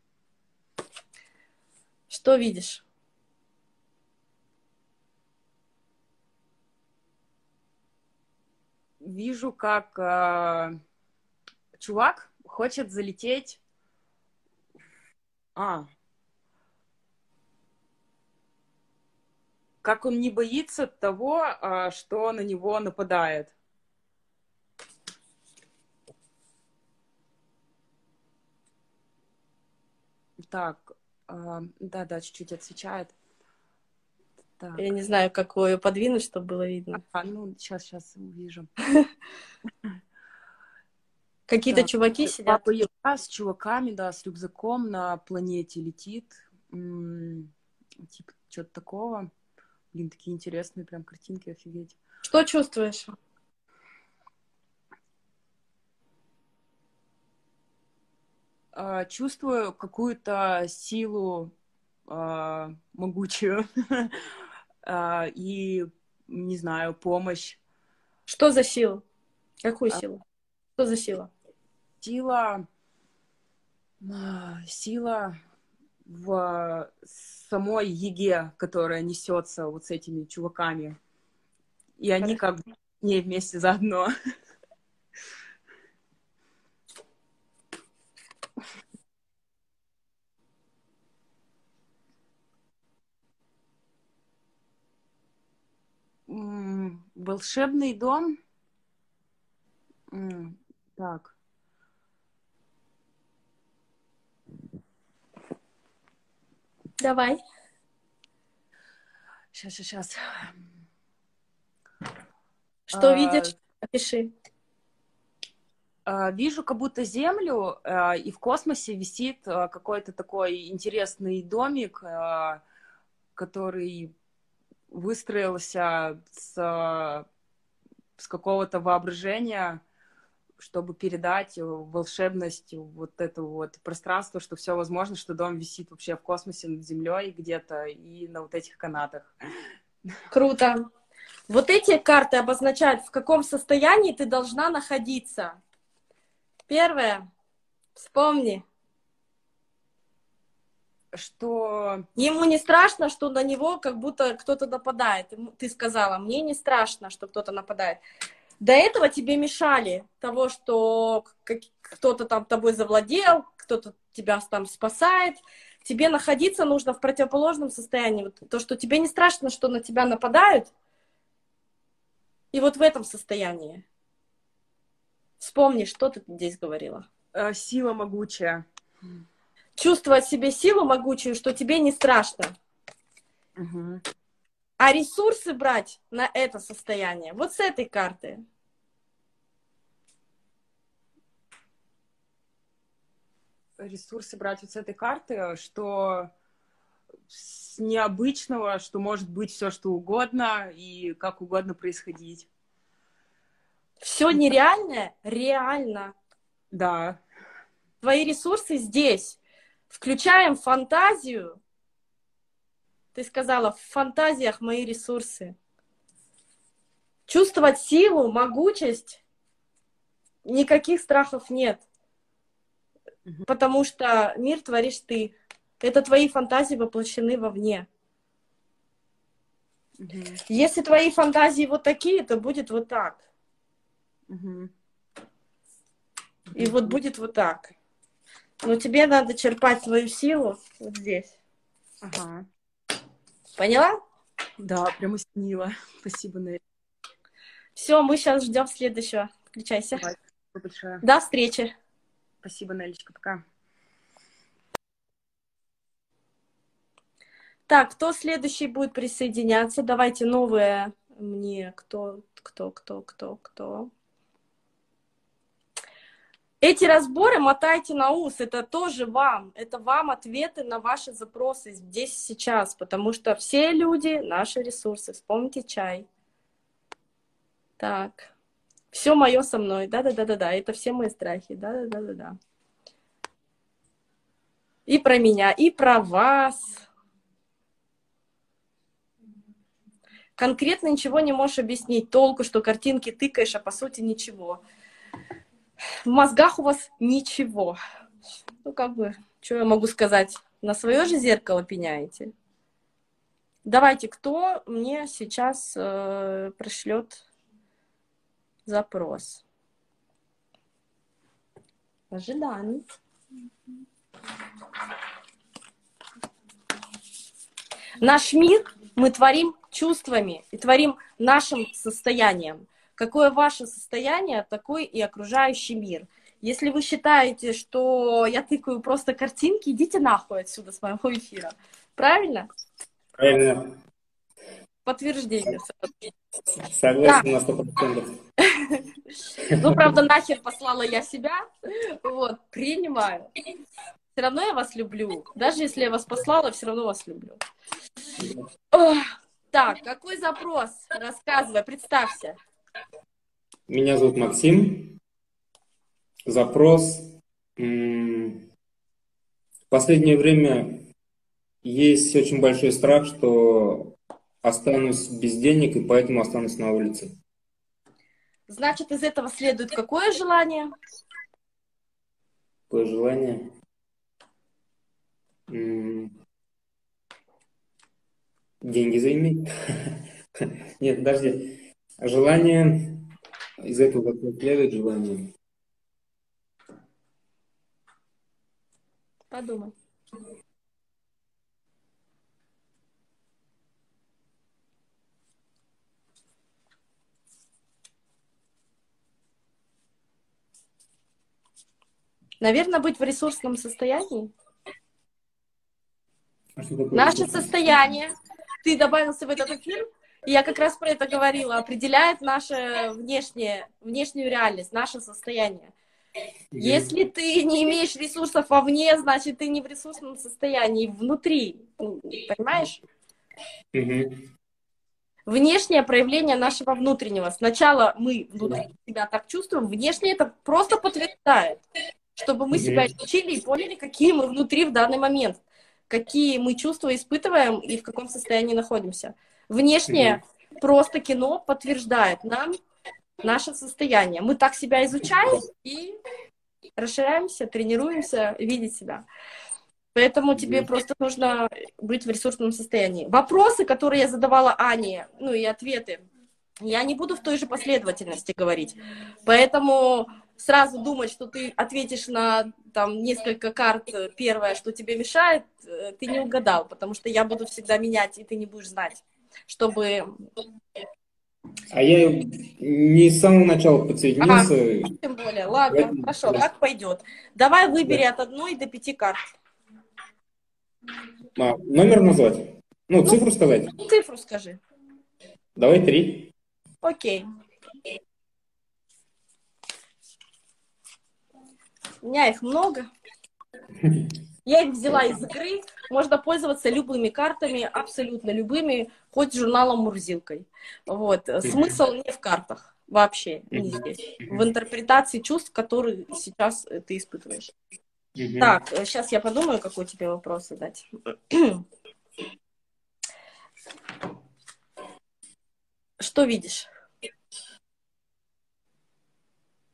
Что видишь? Вижу, как э, чувак хочет залететь. А, как он не боится того, а, что на него нападает. Так, да-да, чуть-чуть отвечает. Так. Я не знаю, как ее подвинуть, чтобы было видно. А, ну, сейчас, сейчас увижу. Какие-то чуваки сидят? Папа с чуваками, да, с рюкзаком на планете летит. Типа, что-то такого. Блин, такие интересные прям картинки, офигеть. Что чувствуешь? Uh, чувствую какую-то силу uh, могучую uh, и, не знаю, помощь. Что за сила? Какую силу? Что за сила? Сила... Сила в самой еге, которая несется вот с этими чуваками. И они как бы не вместе заодно. Волшебный дом. Так. Давай. Сейчас, сейчас, сейчас. Что а, видишь? Опиши. А, вижу как будто Землю, а, и в космосе висит а, какой-то такой интересный домик, который выстроился с, с какого-то воображения чтобы передать волшебность вот этого вот пространства, что все возможно, что дом висит вообще в космосе над землей где-то и на вот этих канатах. Круто. Вот эти карты обозначают, в каком состоянии ты должна находиться. Первое. Вспомни. Что... Ему не страшно, что на него как будто кто-то нападает. Ты сказала, мне не страшно, что кто-то нападает. До этого тебе мешали того, что кто-то там тобой завладел, кто-то тебя там спасает. Тебе находиться нужно в противоположном состоянии. Вот то, что тебе не страшно, что на тебя нападают, и вот в этом состоянии. Вспомни, что ты здесь говорила. Э, сила могучая. Чувствовать себе силу могучую, что тебе не страшно. Угу. А ресурсы брать на это состояние вот с этой карты. Ресурсы брать вот с этой карты, что с необычного, что может быть все что угодно и как угодно происходить. Все нереальное реально. Да. Твои ресурсы здесь. Включаем фантазию. Ты сказала, в фантазиях мои ресурсы. Чувствовать силу, могучесть. Никаких страхов нет. Потому что мир творишь ты. Это твои фантазии воплощены вовне. Угу. Если твои фантазии вот такие, то будет вот так. Угу. И вот будет вот так. Но тебе надо черпать свою силу вот здесь. Ага. Поняла? Да, прямо снила. Спасибо, Нелли. Все, мы сейчас ждем следующего. Включайся. Давай, большое. До встречи. Спасибо, Нелечка, пока. Так, кто следующий будет присоединяться? Давайте новые мне. Кто, кто, кто, кто, кто? Эти разборы мотайте на ус, это тоже вам, это вам ответы на ваши запросы здесь сейчас, потому что все люди — наши ресурсы. Вспомните чай. Так, все мое со мной, да-да-да-да-да, это все мои страхи, да-да-да-да-да. И про меня, и про вас. Конкретно ничего не можешь объяснить, толку, что картинки тыкаешь, а по сути ничего в мозгах у вас ничего. Ну, как бы, что я могу сказать? На свое же зеркало пеняете? Давайте, кто мне сейчас э, пришлет запрос? Ожиданий. Наш мир мы творим чувствами и творим нашим состоянием. Какое ваше состояние, такой и окружающий мир. Если вы считаете, что я тыкаю просто картинки, идите нахуй отсюда с моего эфира. Правильно? Правильно. Подтверждение. Согласен на сто процентов. Ну, правда, нахер послала я себя. Вот, принимаю. Все равно я вас люблю. Даже если я вас послала, все равно вас люблю. Так, какой запрос? Рассказывай, представься. Меня зовут Максим. Запрос. В последнее время есть очень большой страх, что останусь без денег и поэтому останусь на улице. Значит, из этого следует какое желание? Какое желание? Деньги заиметь? Нет, подожди. Желание, из этого следует желание. Подумай. Наверное, быть в ресурсном состоянии. А Наше состояние. Ты добавился в этот эфир, я как раз про это говорила, определяет наше внешнее, внешнюю реальность, наше состояние. Если ты не имеешь ресурсов вовне, значит, ты не в ресурсном состоянии, внутри. Понимаешь? Внешнее проявление нашего внутреннего. Сначала мы внутри себя так чувствуем, внешне это просто подтверждает, чтобы мы себя изучили и поняли, какие мы внутри в данный момент, какие мы чувства испытываем и в каком состоянии находимся. Внешнее просто кино подтверждает нам наше состояние. Мы так себя изучаем и расширяемся, тренируемся, видеть себя. Поэтому тебе mm-hmm. просто нужно быть в ресурсном состоянии. Вопросы, которые я задавала Ане, ну и ответы, я не буду в той же последовательности говорить. Поэтому сразу думать, что ты ответишь на там несколько карт первое, что тебе мешает, э, ты не угадал, потому что я буду всегда менять, и ты не будешь знать чтобы... А я не с самого начала подсоединился. А, тем более, ладно, Поэтому... хорошо, как пойдет. Давай выбери да. от одной до пяти карт. А, номер назвать? Ну, ну, цифру сказать? Цифру скажи. Давай три. Окей. У меня их много. Я их взяла из игры. Можно пользоваться любыми картами, абсолютно любыми, хоть журналом Мурзилкой. Вот. Смысл не в картах вообще, не здесь. В интерпретации чувств, которые сейчас ты испытываешь. Так, сейчас я подумаю, какой тебе вопрос задать. Что видишь?